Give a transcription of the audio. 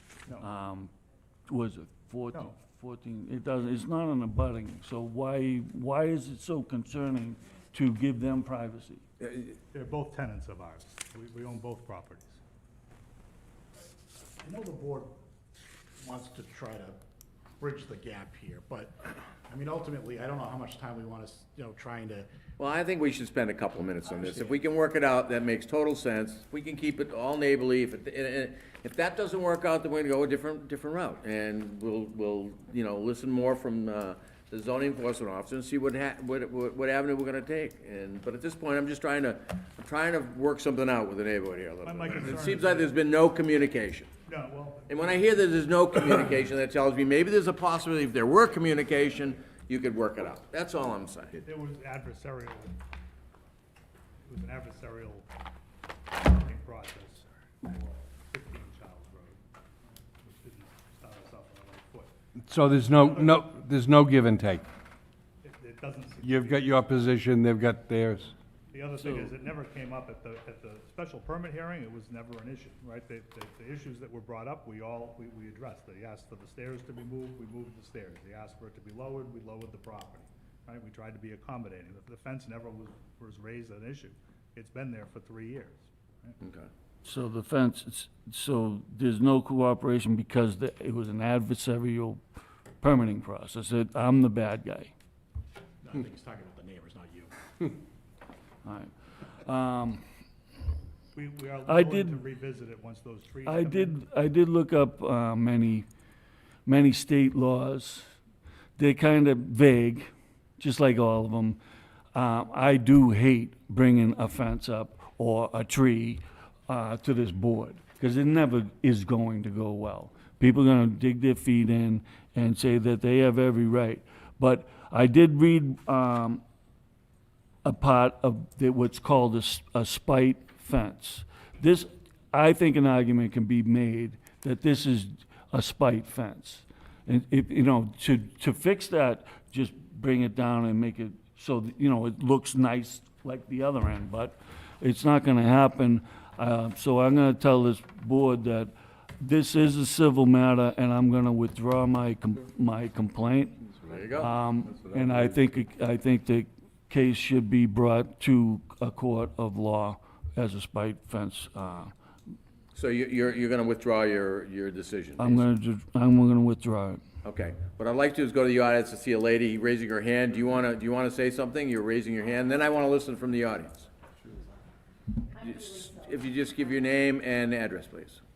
No, Uh, um, was it fourteen? No. Fourteen, it doesn't, it's not an abutting, so why, why is it so concerning to give them privacy? they're both tenants of ours. We, we own both properties. I know the board wants to try to bridge the gap here, but, I mean, ultimately, I don't know how much time we want to, you know, trying to, Well, I think we should spend a couple of minutes on this. If we can work it out, that makes total sense. We can keep it all neighborly. If, it- and- and if that doesn't work out, then we're gonna go a different, different route. And we'll, we'll, you know, listen more from, uh, the zoning enforcement officer and see what ha, what, what what avenue we're gonna take. And, but at this point, I'm just trying to, I'm trying to work something out with the neighborhood here a My- little my bit. concern It is seems like there's been no communication. No, well, And when I hear that there's no communication, that tells me maybe there's a possibility, if there were communication, you could work it out. That's all I'm saying. it was adversarial. It was an adversarial bargaining process for fifteen Charles Road, which didn't start us off on the right foot. So there's no, no, there's no give and take. It, it doesn't. seem to You've be- got your position, they've got theirs. The other thing is, it never came up at the, at the special permit hearing, it was never an issue, right? The, the, the issues that were brought up, we all, we, we addressed. They asked for the stairs to be moved, we moved the stairs. They asked for it to be lowered, we lowered the property, right? We tried to be accommodating. The- The fence never was, was raised an issue. It's been there for three years. right? Okay. So the fence, it's- so there's no cooperation because the- it was an adversarial permitting process, It- I'm the bad guy. I think he's talking about the neighbors, not you. All right. Um, We, we are I willing to did- revisit it once those trees. I come in. did, I did look up uh, many, many state laws. They're kind of vague, just like all of them. I do hate bringing a fence up or a tree uh, to this board, because it never is going to go well. People are gonna dig their feet in and say that they have every right. But I did read um, a part of the- what's called a s- a spite fence. This, I think an argument can be made that this is a spite fence. And if, you know, to, to fix that, just bring it down and make it so, that, you know, it looks nice like the other end, but it's not gonna happen. Uh, So I'm gonna tell this board that this is a civil matter and I'm gonna withdraw my, com- my complaint. There you go. Um, That's what and I believe. think, it- I think the case should be brought to a court of law as a spite fence. uh, So you- you're, you're going to withdraw your, your decision? I'm basically. gonna, ju- I'm gonna withdraw it. Okay. What I'd like to do is go to the audience and see a lady raising her hand. Do you want to, do you want to say something? You're raising your hand. Then I want to listen from the audience. Just- If you just give your name and address, please.